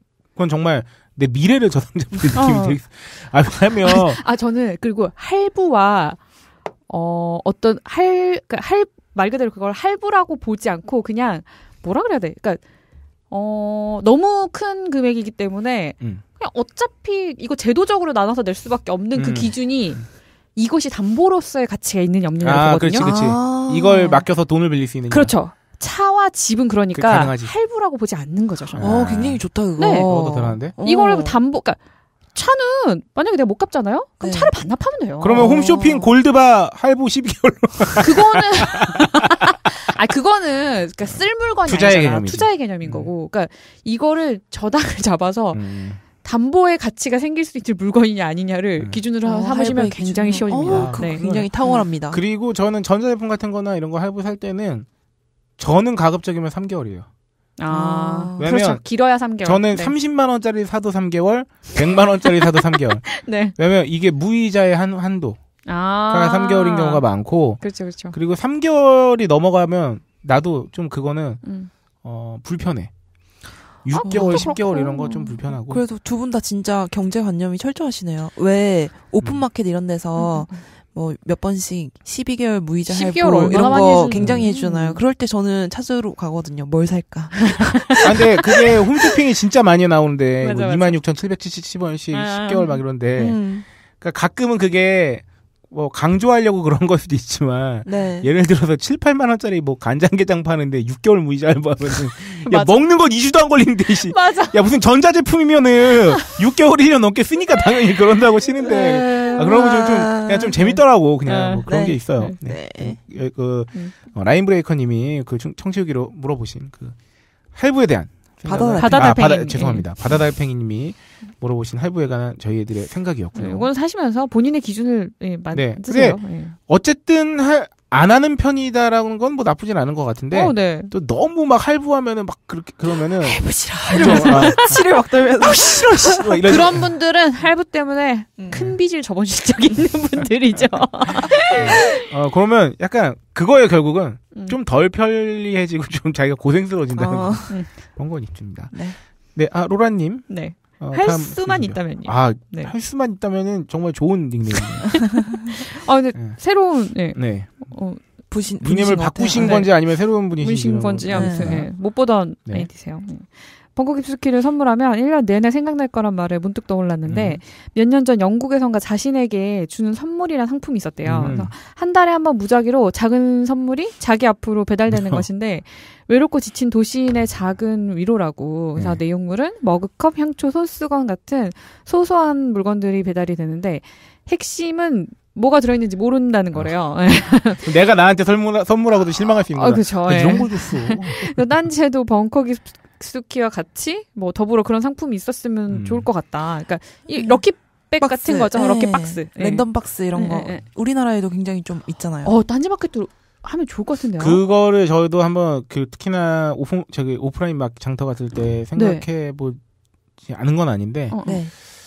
그건 정말 내 미래를 저당잡는 느낌이 어. 되게. 아 왜냐면 아 저는 그리고 할부와 어 어떤 할할말 그대로 그걸 할부라고 보지 않고 그냥 뭐라 그래야 돼? 그러니까 어 너무 큰 금액이기 때문에 음. 그냥 어차피 이거 제도적으로 나눠서 낼 수밖에 없는 그 음. 기준이 이것이 담보로서의 가치가 있느냐 없느냐를 아, 보거든요. 그렇지, 그렇지. 아. 이걸 맡겨서 돈을 빌릴 수 있는 그렇죠. 차와 집은 그 그러니까 가능하지. 할부라고 보지 않는 거죠. 저는. 어, 아. 굉장히 좋다 그거. 네. 어, 더 편한데? 어. 이거를 담보 그러니까 차는 만약에 내가 못 갚잖아요? 그럼 네. 차를 반납하면 돼요. 그러면 어. 홈쇼핑 골드바 할부 12개월 그거는 아 그거는 그러니까 쓸 물건이 투자의 아니잖아. 개념이지. 투자의 개념인 음. 거고. 그러니까 이거를 저당을 잡아서 음. 담보의 가치가 생길 수 있을 물건이냐 아니냐를 음. 기준으로 어, 삼으시면 굉장히 기준으로. 쉬워집니다. 어, 그거 네. 굉장히 탁월합니다. 그리고 저는 전자제품 같은 거나 이런 거 할부 살 때는 저는 가급적이면 3개월이에요. 아, 왜냐면 그렇죠. 길어야 3개월. 저는 네. 30만 원짜리 사도 3개월, 100만 원짜리 사도 3개월. 네. 왜냐면 이게 무이자의 한 한도. 아. 가 3개월인 경우가 많고 그렇죠, 그렇죠. 그리고 3개월이 넘어가면 나도 좀 그거는 음. 어 불편해. 아, 6개월, 그것도 10개월 그렇고. 이런 거 좀 불편하고. 그래도 두 분 다 진짜 경제관념이 철저하시네요. 왜 오픈마켓 이런 데서 음, 음, 뭐 몇 번씩 12개월 무이자 12개월 할부 이런 거 해주는데. 굉장히 해주잖아요. 음. 그럴 때 저는 찾으러 가거든요. 뭘 살까? 아, 근데 그게 홈쇼핑이 진짜 많이 나오는데 맞아, 뭐 맞아. 26,770원씩 아. 10개월 막 이런데 음. 그러니까 가끔은 그게 뭐 강조하려고 그런 걸 수도 있지만 네. 예를 들어서 7, 8만 원짜리 뭐 간장게장 파는데 6개월 무이자 할부하면은 야. 먹는 건 2주도 안 걸리는데 씨. 맞아. 야 무슨 전자제품이면은 6개월 1년 넘게 쓰니까 당연히 그런다고 치는데 아, 그런 거 좀 좀 그냥 좀 재밌더라고 그냥 네. 뭐 그런 네. 게 있어요. 네. 네. 예, 그 음. 어, 라인브레이커 님이 그 청- 청취후기로 물어보신 그 할부에 대한 생각을- 바다 아, 달팽이. 바다, 죄송합니다. 바다달팽이 님이 물어보신 할부에 관한 저희들의 생각이었고요. 네, 이건 사시면서 본인의 기준을 예, 네. 만드세요. 예. 어쨌든 할, 안 하는 편이다라는 건 뭐 나쁘진 않은 것 같은데 어, 네. 또 너무 막 할부하면은 막 그렇게 그러면은. 좀, 아, 치를 막 떨면서. 싫어 싫어 뭐 이런 그런 분들은 할부 때문에 음. 큰 빚을 져보신 적이 있는 분들이죠. 어 그러면 약간 그거에 결국은 음. 좀덜 편리해지고 좀 자기가 고생스러워진다는 어. 그런 건 있습니다. 네. 네, 아 로라님 네. 어, 할 수만. 있다면요. 아, 네. 할 수만 있다면은 정말 좋은 닉네임이에요. 아, 근데 네. 새로운 네. 네. 어, 부신, 닉네임을 분이신 것 바꾸신 같아요. 건지 아니면 새로운 분이신지 문신 건지 아무튼 네. 예, 못 보던 네. 아이디세요. 네. 벙커 깊숙이를 선물하면 1년 내내 생각날 거란 말에 문득 떠올랐는데 음. 몇년 전 영국에선가 자신에게 주는 선물이란 상품이 있었대요. 음. 그래서 한 달에 한 번 무작위로 작은 선물이 자기 앞으로 배달되는 어. 것인데 외롭고 지친 도시인의 작은 위로라고. 그래서 네. 내용물은 머그컵, 향초, 손수건 같은 소소한 물건들이 배달이 되는데 핵심은 뭐가 들어있는지 모른다는 거래요. 내가 나한테 선물, 선물하고도 실망할 수 있는 아, 거야. 아, 이런 걸 줬어. 그 딴지에도 벙커 깊숙이와 같이 뭐 더불어 그런 상품이 있었으면 음. 좋을 것 같다. 그러니까 이 음. 럭키백 박스. 같은 거죠. 네. 럭키 박스. 예. 랜덤 박스 이런 네, 거. 네, 네. 우리나라에도 굉장히 좀 있잖아요. 어, 딴지마켓도 하면 좋을 것 같은데요. 그거를 저도 한번 그 특히나 오프 저기 오프라인 막 장터 갔을 때 생각해 보지 않은 건 아닌데 어, 어. 네.